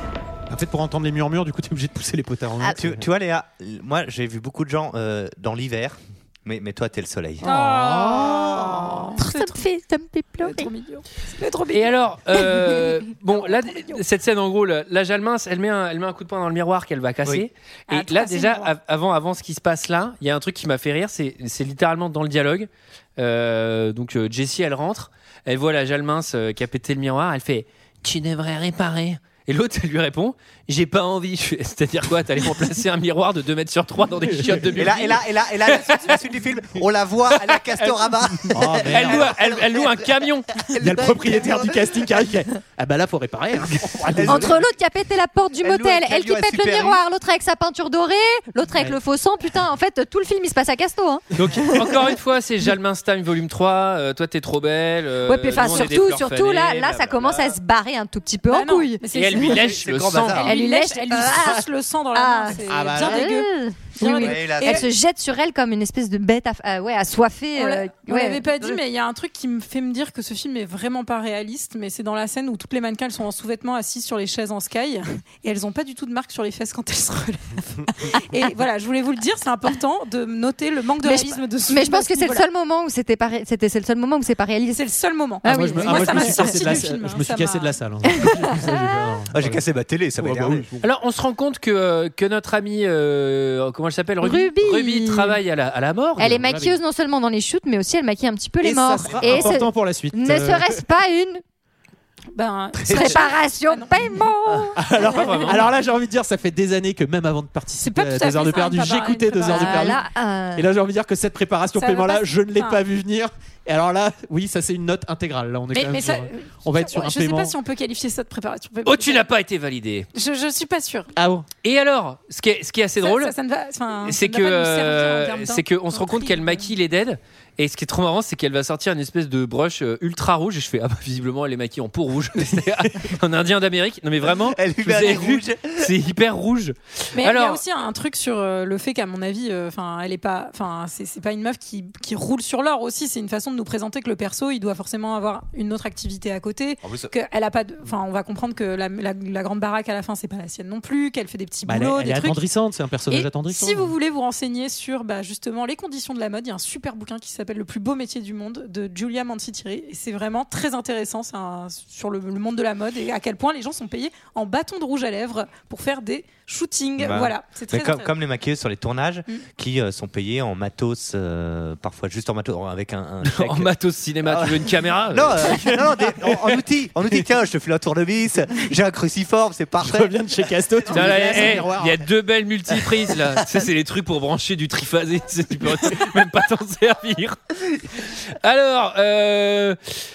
En fait, pour entendre les murmures, du coup, t'es obligé de pousser les potards en Ah, tu, tu vois, Léa, l- moi, j'ai vu beaucoup de gens euh, dans l'hiver, mais, mais toi, t'es le soleil. Oh. ça, me fait, ça me fait pleurer. Et alors, euh, bon, là, cette scène, en gros, le- la Jalmins, elle met, un, elle met un coup de poing dans le miroir qu'elle va casser. Et là, casser déjà, Ah, le miroir. av- avant, avant ce qui se passe là, il y a un truc qui m'a fait rire, c'est c'est littéralement dans le dialogue. Euh, donc, euh, Jessie, elle rentre, elle voit la Jalmins euh, qui a pété le miroir, elle fait Tu devrais réparer. Et l'autre, elle lui répond J'ai pas envie. Je fais, C'est-à-dire quoi T'allais remplacer un miroir de 2 mètres sur 3 dans des chiottes de Et là, et là, et là, et là, la suite du film, on la voit à la Castorama. Ah, elle, loue, un- elle- elle loue un camion. Il y a le propriétaire du casting qui arrive. qui fait, Ah bah là, faut réparer. hein. Ah, Entre l'autre qui a pété la porte du Elle loue motel, un elle qui camion à pète le Super U. miroir, l'autre avec sa peinture dorée, l'autre avec Ouais. le faux sang. Putain, en fait, tout le film il se passe à Casto. hein. Donc, encore une fois, c'est Jalmin Time volume 3. euh, toi, t'es trop belle. euh, ouais, puis enfin, nous, on est des surtout, fleurs surtout là, fanées, là, blablabla. ça commence à se barrer un tout petit Bah peu en couille. Et elle lui lèche le sang. Elle lui lèche, elle lui suce le sang dans la main. C'est Ah bah bien là. dégueu. Bien Oui, oui. dégueu. Et- Elle se jette sur elle comme une espèce de bête, aff- euh, ouais, assoiffée. On l'a- euh, on ouais. l'avait pas dit, mais il y a un truc qui me fait me dire que ce film est vraiment pas réaliste. Mais c'est dans la scène où toutes les mannequins elles sont en sous-vêtements assises sur les chaises en sky et elles ont pas du tout de marque sur les fesses quand elles se relèvent. et voilà, je voulais vous le dire, c'est important de noter le manque de Mais je- réalisme de ce mais je film à pense ce que c'est le niveau-là. seul moment où c'était pas ré- c'était c'est le seul moment où c'est pas réalisé. C'est le seul moment. Ah, moi, je me, ah, moi, je ça me m'a suis cassé sorti de la du salle. film, je me suis ça cassé m'a- de la salle. hein. Ah, j'ai cassé ma télé, ça va ah Alors, on se rend compte que, euh, que notre amie, euh, comment elle s'appelle Ruby. travaille à la, à la mort. Elle est maquilleuse non seulement dans les shoots, mais aussi elle maquille un petit peu les morts. ce- pour la suite. Euh, Ne serait-ce pas une ben, Ah, préparation paiement Ah, Alors, alors là, j'ai envie de dire, ça fait des années que même avant de participer tout à à Euh, deux fait heures de ça, une hein, perdu, prépa- j'écoutais une deux heures de perdu. Voilà, euh, Et là, j'ai envie de dire que cette préparation Ça veut paiement-là, pas- je ne l'ai enfin. pas vu venir. Et alors là, oui, ça c'est une note intégrale. Là, on est Mais- quand même mais ça- sur- euh, on va être sur Ouais, un je paiement. sais pas si on peut qualifier ça de préparation. Oh, tu n'as pas été validée. Je, je suis pas sûre. Ah bon Et alors, ce qui est, ce qui est assez Ça- drôle. ça- ça ne va- enfin, Hein, ça c'est ne que va pas nous servir en euh, termes euh. c'est que on se rend compte d'intrigue. qu'elle maquille les dead et ce qui est trop marrant c'est qu'elle va sortir une espèce de broche euh, ultra rouge et je fais ah bah, visiblement elle est maquillée en peau rouge C'est un indien d'Amérique non mais vraiment vous met un avez nez vu, rouge. c'est hyper rouge Mais il y a alors aussi un truc sur euh, le fait qu'à mon avis, euh, enfin, elle est pas, enfin, c'est c'est pas une meuf qui, qui roule sur l'or aussi. C'est une façon de nous présenter que le perso, il doit forcément avoir une autre activité à côté. En plus, que elle a pas, de- enfin, on va comprendre que la, la- la grande baraque à la fin, c'est pas la sienne non plus. Qu'elle fait des petits Bah, elle est, boulots, elle des est trucs. attendrissante, c'est un personnage Et attendrissant. si vous voulez vous renseigner sur bah, justement les conditions de la mode, il y a un super bouquin qui s'appelle Le plus beau métier du monde de Julia Mancitiri. Et c'est vraiment très intéressant c'est un- sur le, le monde de la mode et à quel point les gens sont payés en bâton de rouge à lèvres pour faire des shootings. Bah. Voilà, c'est très Mais comme, intéressant. comme les maquilleuses sur les tournages Mm. qui euh, sont payées en matos, euh, parfois juste en matos, avec un. un chèque. en matos cinéma tu veux une caméra non, euh, non, non, des- en, en outil, en outil, tiens, je te file un tournevis, j'ai un cruciforme, c'est parfait. Je reviens de chez Casto, tu Putain, là, eh, il y a deux belles multiprises là. tu sais, c'est les trucs pour brancher du triphasé. tu sais, tu peux même pas t'en servir. Alors, euh,